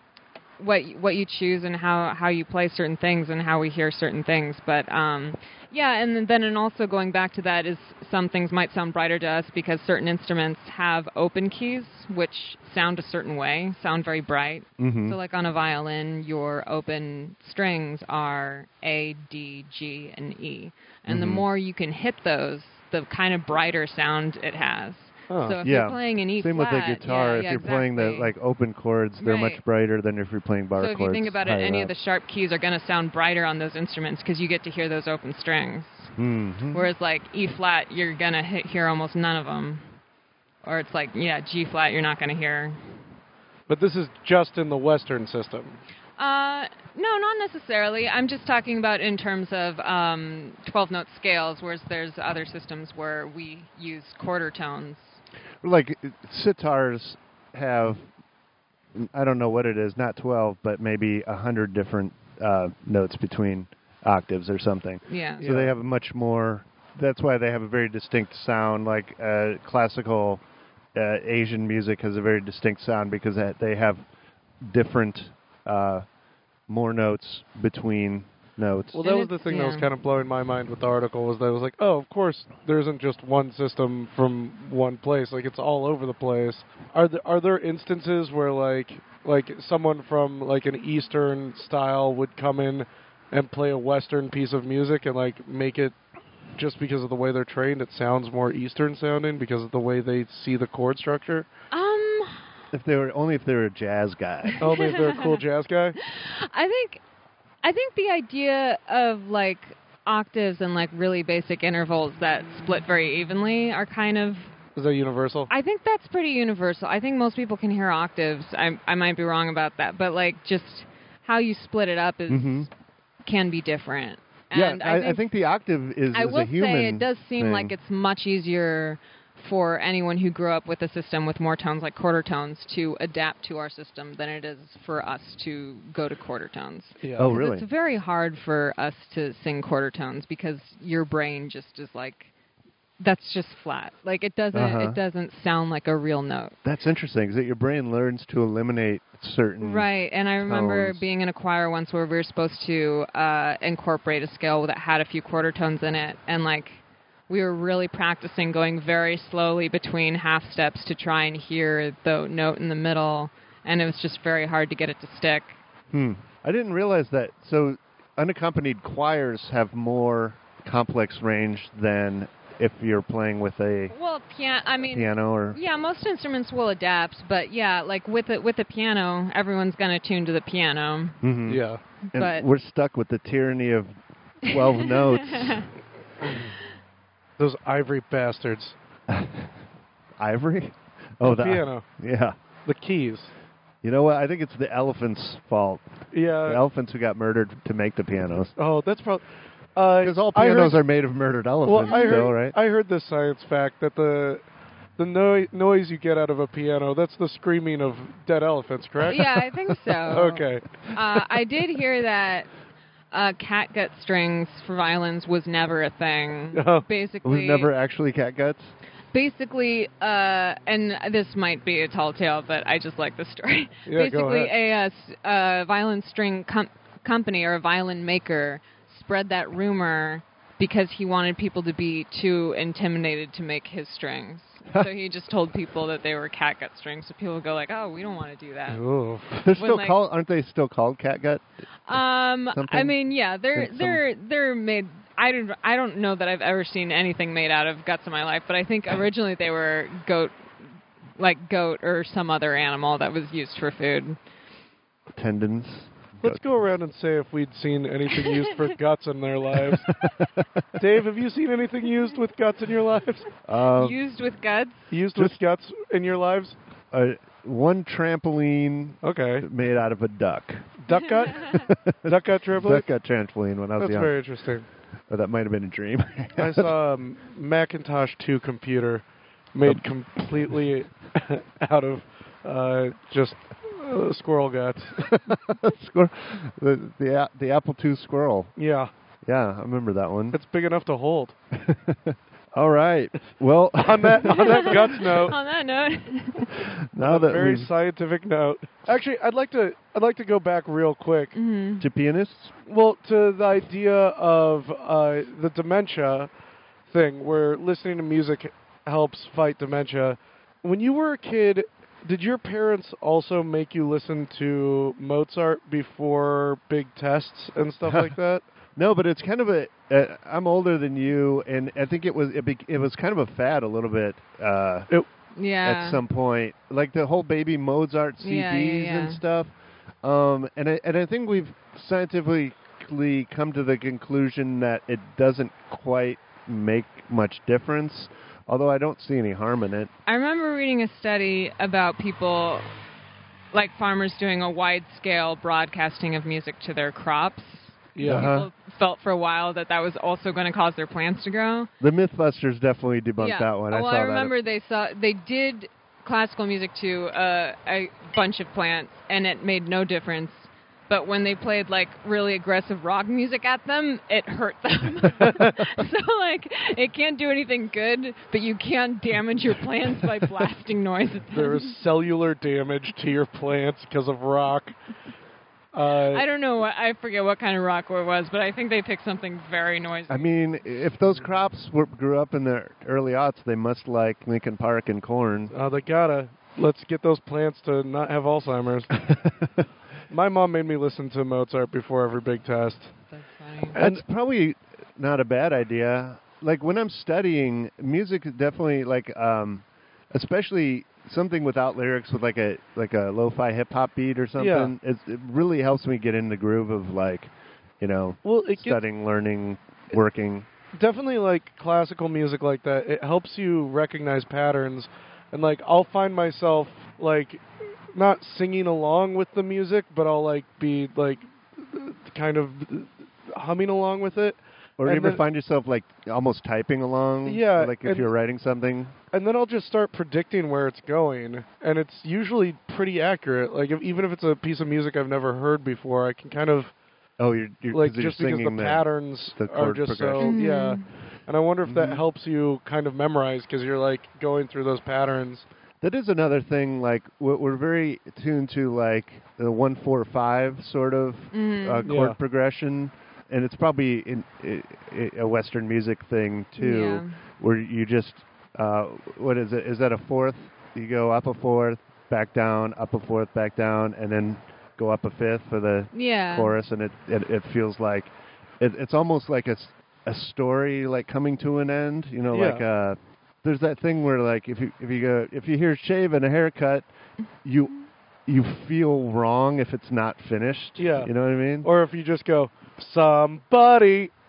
what y- what you choose and how how you play certain things and how we hear certain things. But um, yeah, and then and also going back to that is some things might sound brighter to us because certain instruments have open keys which sound a certain way, sound very bright. Mm-hmm. So like on a violin, your open strings are A, D, G, and E, and Mm-hmm. the more you can hit those, the kind of brighter sound it has. So if Yeah. you're playing an E Same flat, with the guitar. yeah, if yeah, you're playing the exactly. like open chords, they're much Right. brighter than if you're playing bar So if chords. you think about it, higher any of up. the sharp keys are going to sound brighter on those instruments because you get to hear those open strings. Mhm. Whereas like E flat, you're going to hit, hear almost none of them. Or it's like yeah, G flat, you're not going to hear. But this is just in the Western system. Uh, no, not necessarily. I'm just talking about in terms of um, 12 note scales, whereas there's other systems where we use quarter tones. like uh, sitars have I don't know what it is, not 12, but maybe 100 different uh, notes between octaves or something. Yeah. So they have a much more that's why they have a very distinct sound like uh, classical uh, Asian music has a very distinct sound because that- they have different uh, more notes between notes. Well, that And was the it's- thing that was yeah. kind of blowing my mind with the article was that it was like, oh, of course, there isn't just one system from one place. Like it's all over the place. Are there are there instances where like like someone from like an Eastern style would come in and play a Western piece of music and like make it just because of the way they're trained, it sounds more Eastern sounding because of the way they see the chord structure. Um, if they were only if they were a jazz guy. Only if they're a Oh, cool jazz guy. I think I think the idea of like octaves and like really basic intervals that split very evenly are kind of Is that universal? I think that's pretty universal. I think most people can hear octaves. I I might be wrong about that, but like just how you split it up is Mhm. can be different. yeah, and I, I think the octave is, I is will a human. say it does seem thing. like it's much easier for anyone who grew up with a system with more tones like quarter tones to adapt to our system than it is for us to go to quarter tones. Yeah. Oh, 'Cause really? It's very hard for us to sing quarter tones because your brain just is like that's just flat. Like it doesn't Uh-huh. it doesn't sound like a real note. That's interesting because your brain learns to eliminate certain. Right, and I remember Mm. Tones. being in a choir once where we were supposed to uh, incorporate a scale that had a few quarter tones in it, and like we were really practicing going very slowly between half steps to try and hear the note in the middle, and it was just very hard to get it to stick. Hmm. I didn't realize that. So unaccompanied choirs have more complex range than if you're playing with a Well, pian- I mean, piano or. yeah, most instruments will adapt, but yeah, like with the, with the piano, everyone's gonna tune to the piano. Mhm. Yeah. And but- we're stuck with the tyranny of twelve notes. Those ivory bastards. Ivory. Oh, the Piano. Yeah. The keys. You know what? I think it's the elephants' fault. Yeah. the elephants who got murdered to make the pianos. Oh, that's probably uh, Because all I heard- pianos are made of murdered Well, elephants, I heard, though, right? I heard this science fact that the the noi- noise you get out of a piano that's the screaming of dead elephants, correct? yeah, I think so. Okay. uh, I did hear that uh, catgut strings for violins was never a thing. Oh. It Basically, was never actually cat guts. Basically, uh, and this might be a tall tale, but I just like the story. Yeah, go basically, a uh, s- uh, violin string com- company or a violin maker spread that rumor because he wanted people to be too intimidated to make his strings. so he just told people that they were catgut strings. So people would go like, "Oh, we don't want to do that." Oof. They're still like- called, aren't they? Still called cat gut? Um, I Something? mean, yeah, they're Think some- they're they're made. I don't I don't know that I've ever seen anything made out of guts in my life, but I think originally they were goat, like goat or some other animal that was used for food. Tendons. Let's go around and say if we'd seen anything used for guts in their lives. Dave, have you seen anything used with guts in your lives? Um, used with guts. Used with Just- guts in your lives? uh, one trampoline Okay. made out of a duck. Duck gut? Duck gut Duck triplet? got trampoline when I was That's young. very interesting. Or that might have been a dream. I saw a um, Macintosh 2 computer made completely out of uh, just uh, squirrel guts. Squir- the, the a- the Apple II squirrel. yeah, Yeah, I remember that one. it's big enough to hold. All right. Well, On that, on that guts Oh. note, On that note, now that very we've scientific note. Actually, I'd like to I'd like to go back real quick. to pianists, Well, to the idea of uh, the dementia thing, where listening to music helps fight dementia. When you were a kid, did your parents also make you listen to Mozart before big tests and stuff like that? No, but it's kind of a. Uh, I'm older than you, and I think it was it, be, it was kind of a fad a little bit uh, yeah. at some point, like the whole baby Mozart CDs Yeah, yeah, yeah. and stuff. Um, and I, and I think we've scientifically come to the conclusion that it doesn't quite make much difference. Although I don't see any harm in it. I remember reading a study about people, like farmers, doing a wide scale broadcasting of music to their crops. Yeah. Uh-huh. People felt for a while that that was also going to cause their plants to grow. The MythBusters definitely debunked yeah. that one. I well, saw I remember they saw they did classical music to uh, a bunch of plants, and it made no difference. But when they played like really aggressive rock music at them, it hurt them. so like it can't do anything good, but you can damage your plants by blasting noise at them. There is cellular damage to your plants because of rock. Uh, I don't know. What, I forget what kind of rock it was, but I think they picked something very noisy. I mean, if those crops were, grew up in the early aughts, they must like Lincoln Park and corn. uh, they gotta. Let's get those plants to not have Alzheimer's. My mom made me listen to Mozart before every big test. That's funny. That's probably not a bad idea. Like when I'm studying music, is definitely like, um, especially something without lyrics, with like a like a lo-fi hip hop beat or something. It's, it really helps me get in the groove of like, you know, Well, it gets studying, learning, working. definitely like classical music like that it helps you recognize patterns and like i'll find myself like not singing along with the music but i'll like be like kind of humming along with it Or And ever the- find yourself like almost typing along? Yeah, Like if and- you're writing something. and then i'll just start predicting where it's going and it's usually pretty accurate like if, even if it's a piece of music i've never heard before i can kind of Oh, you're, you're like 'cause you're just because the singing patterns the are chord just so progression. Mm-hmm. yeah and i wonder if that helps you kind of memorize because you're like going through those patterns That is another thing. Like we're we're very tuned to like the one four five sort of uh, chord Yeah. progression, and it's probably in, i i a Western music thing too, Yeah. where you just uh, what is it? Is that a fourth? You go up a fourth, back down, up a fourth, back down, and then go up a fifth for the Yeah. chorus, and it it, it feels like it, it's almost like a s- a story like coming to an end. You know, Yeah. like uh, there's that thing where like if you if you go if you hear shave and a haircut, you you feel wrong if it's not finished. Yeah. you know what I mean. or if you just go somebody